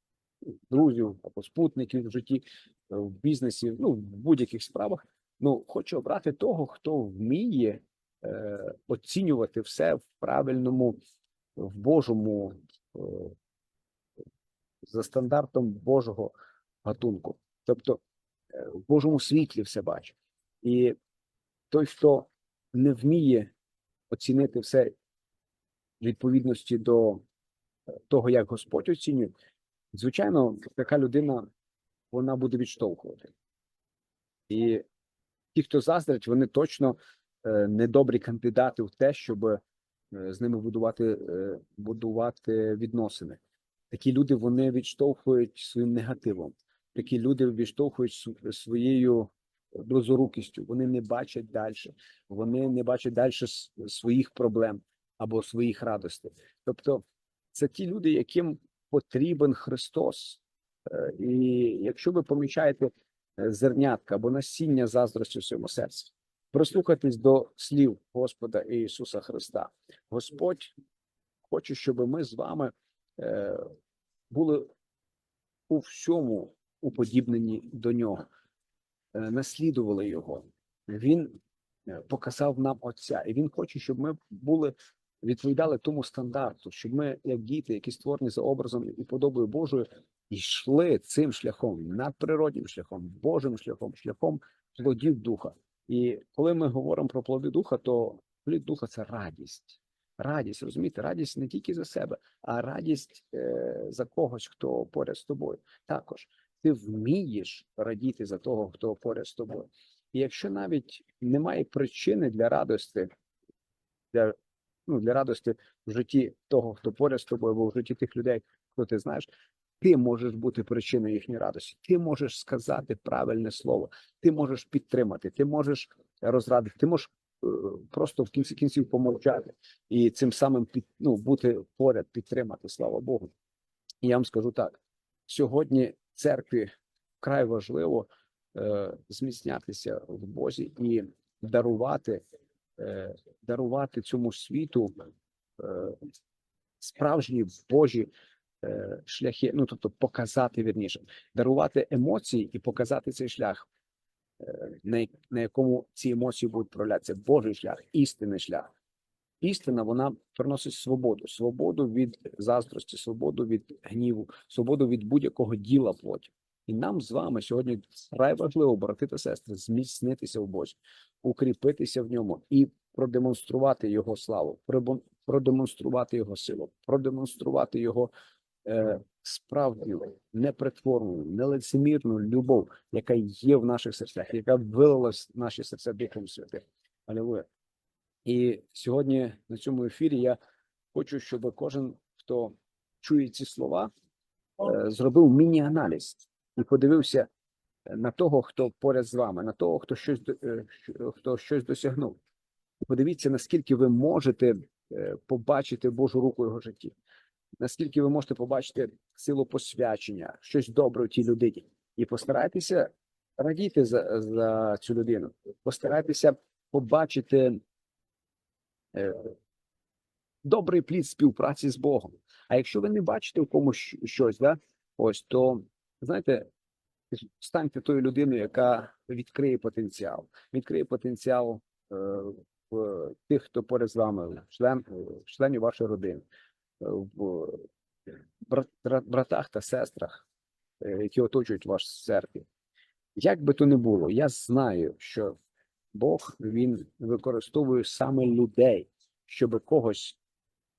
друзів або спутників в житті, е, в бізнесі, ну в будь-яких справах, ну хоче обрати того, хто вміє е, оцінювати все в правильному, в Божому, е, за стандартом Божого гатунку, тобто е, в Божому світлі все бачить. І той, хто не вміє оцінити все відповідності до того, як Господь оцінює, звичайно, така людина вона буде відштовхувати. І ті, хто заздрить, вони точно е, недобрі кандидати в те, щоб е, з ними будувати, е, будувати відносини. Такі люди вони відштовхують своїм негативом. Такі люди відштовхують своєю близорукістю. Вони не бачать далі, вони не бачать далі своїх проблем або своїх радостей. Тобто, це ті люди, яким потрібен Христос. Е, І якщо ви помічаєте е, зернятка або насіння заздрості в своєму серці, прислухайтесь до слів Господа Ісуса Христа. Господь хоче, щоб ми з вами е, були у всьому уподібнені до нього, наслідували його. Він показав нам Отця, і він хоче, щоб ми були відповідали тому стандарту, щоб ми, як діти, які створені за образом і подобою Божою, йшли цим шляхом, надприроднім шляхом, Божим шляхом, шляхом плодів духа. І коли ми говоримо про плоди духа, то плід духа це радість. Радість, розумієте, радість не тільки за себе, а радість е, за когось, хто поряд з тобою. Також ти вмієш радіти за того, хто поряд з тобою. І якщо навіть немає причини для радості, для, ну, для радості в житті того, хто поряд з тобою, або в житті тих людей, хто ти знаєш, ти можеш бути причиною їхньої радості. Ти можеш сказати правильне слово, ти можеш підтримати, ти можеш розрадити, ти можеш е, просто в кінці кінців помовчати і цим самим під, ну, бути поряд, підтримати, слава Богу. І я вам скажу так: сьогодні церкві вкрай важливо е, зміцнятися в Бозі і дарувати, е, дарувати цьому світу е, справжні Божі е, шляхи, ну тобто показати вірніше, дарувати емоції і показати цей шлях, е, на, якому ці емоції будуть проявлятися. Божий шлях, істинний шлях. істина вона приносить свободу, свободу від заздрості, свободу від гніву, свободу від будь-якого діла плоті. І нам з вами сьогодні вкрай важливо, брати та сестри, зміцнитися в Бозі, укріпитися в ньому і продемонструвати його славу, продемонструвати його силу, продемонструвати його е, справжню, непритворну, нелицемірну любов, яка є в наших серцях, яка вилилась в наші серця Духом Святим. Алілуя. І сьогодні на цьому ефірі я хочу, щоб кожен, хто чує ці слова, е, зробив міні-аналіз і подивився на того, хто поряд з вами, на того, хто щось е, хто щось досягнув. Подивіться, наскільки ви можете е, побачити Божу руку в його житті, наскільки ви можете побачити силу посвячення, щось добре у тій людині, і постарайтеся радіти за, за цю людину, постарайтеся побачити е, добрий плід співпраці з Богом. А якщо ви не бачите в комусь щось, да, ось то знаєте, станьте тою людиною, яка відкриє потенціал, відкриє потенціал е, тих, хто поряд з вами, член, членів вашої родини, е, в братах та сестрах, е, які оточують ваш церкві. Як би то не було, я знаю, що Бог він використовує саме людей, щоб когось